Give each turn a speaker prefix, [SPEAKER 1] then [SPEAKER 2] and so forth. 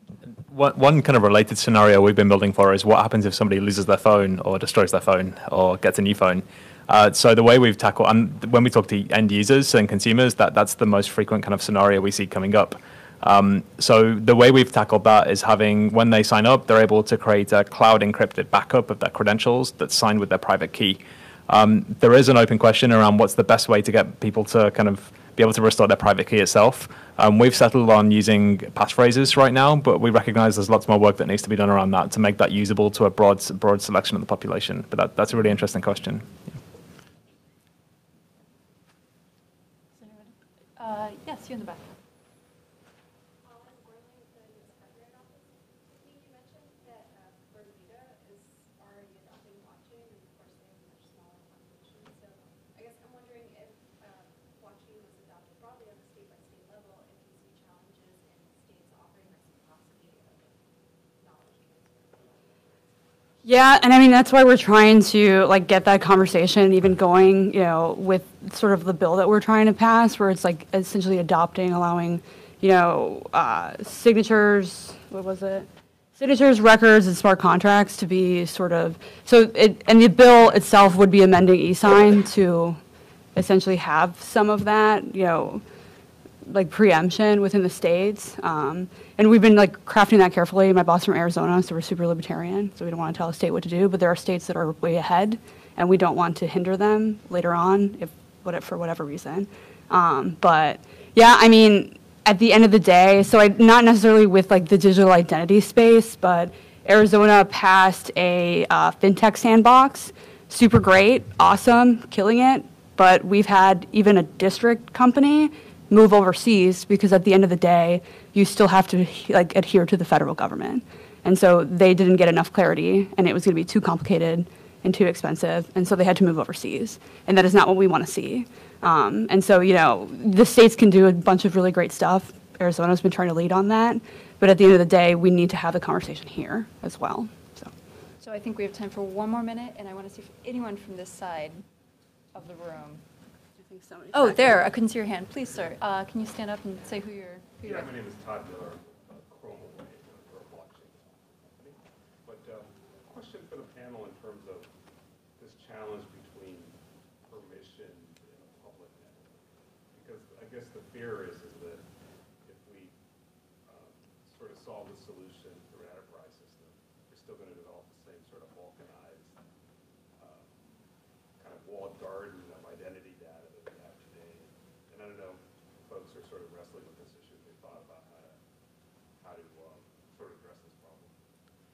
[SPEAKER 1] One, kind of related scenario we've been building for is what happens if somebody loses their phone or destroys their phone or gets a new phone. Uh, so the way we've tackled, and when we talk to end users and consumers, that, that's the most frequent kind of scenario we see coming up. Um, so the way we've tackled that is having, when they sign up, they're able to create a cloud encrypted backup of their credentials that's signed with their private key. Um, there is an open question around what's the best way to get people to kind of be able to restore their private key itself. Um, we've settled on using passphrases right now, but we recognize there's lots more work that needs to be done around that to make that usable to a broad, broad selection of the population. But that, that's a really interesting question.
[SPEAKER 2] Uh, yes, you in the back.
[SPEAKER 3] Colin Gorley with the U.S. Copyright Office. Steve, you mentioned that uh, Bermuda is already adopting blockchain, and of course, they have a much smaller population. So I guess I'm wondering if um, blockchain was adopted broadly on a state-by-state level, if you see challenges in states offering reciprocity of like, knowledge transfer.
[SPEAKER 4] Yeah, and I mean, that's why we're trying to like get that conversation even going, you know, with sort of the bill that we're trying to pass, where it's like essentially adopting, allowing, you know, uh, signatures, what was it? Signatures, records, and smart contracts to be sort of, so it, and the bill itself would be amending e-sign to essentially have some of that, you know, like preemption within the states. Um, and we've been like crafting that carefully. My boss from Arizona, so we're super libertarian, so we don't want to tell a state what to do. But there are states that are way ahead, and we don't want to hinder them later on if what for whatever reason. Um, but yeah, I mean, at the end of the day, so I not necessarily with like the digital identity space, but Arizona passed a uh, fintech sandbox. Super great, awesome, killing it. But we've had even a district company move overseas because at the end of the day, you still have to like adhere to the federal government. And so they didn't get enough clarity, and it was going to be too complicated and too expensive, and so they had to move overseas. And that is not what we want to see. Um, and so, you know, the states can do a bunch of really great stuff. Arizona's been trying to lead on that, but at the end of the day, we need to have the conversation here as well. So.
[SPEAKER 2] So I think we have time for one more minute, and I want to see if anyone from this side of the room. Oh, there, I couldn't see your hand. Please, sir, uh, can you stand up and say who you're? who you're-
[SPEAKER 5] Yeah, my name is Todd Miller, uh, Chrome Away, for a blockchain company. But uh, question for the panel in terms of this challenge between permission and a public network. Because I guess the fear is, is that if we um, sort of solve the solution through an enterprise system, we're still going to develop the same sort of balkanized uh, kind of walled garden of identity data that we have today. And I don't know, folks are sort of wrestling with this issue, they thought about how to, how to uh, sort of address this problem.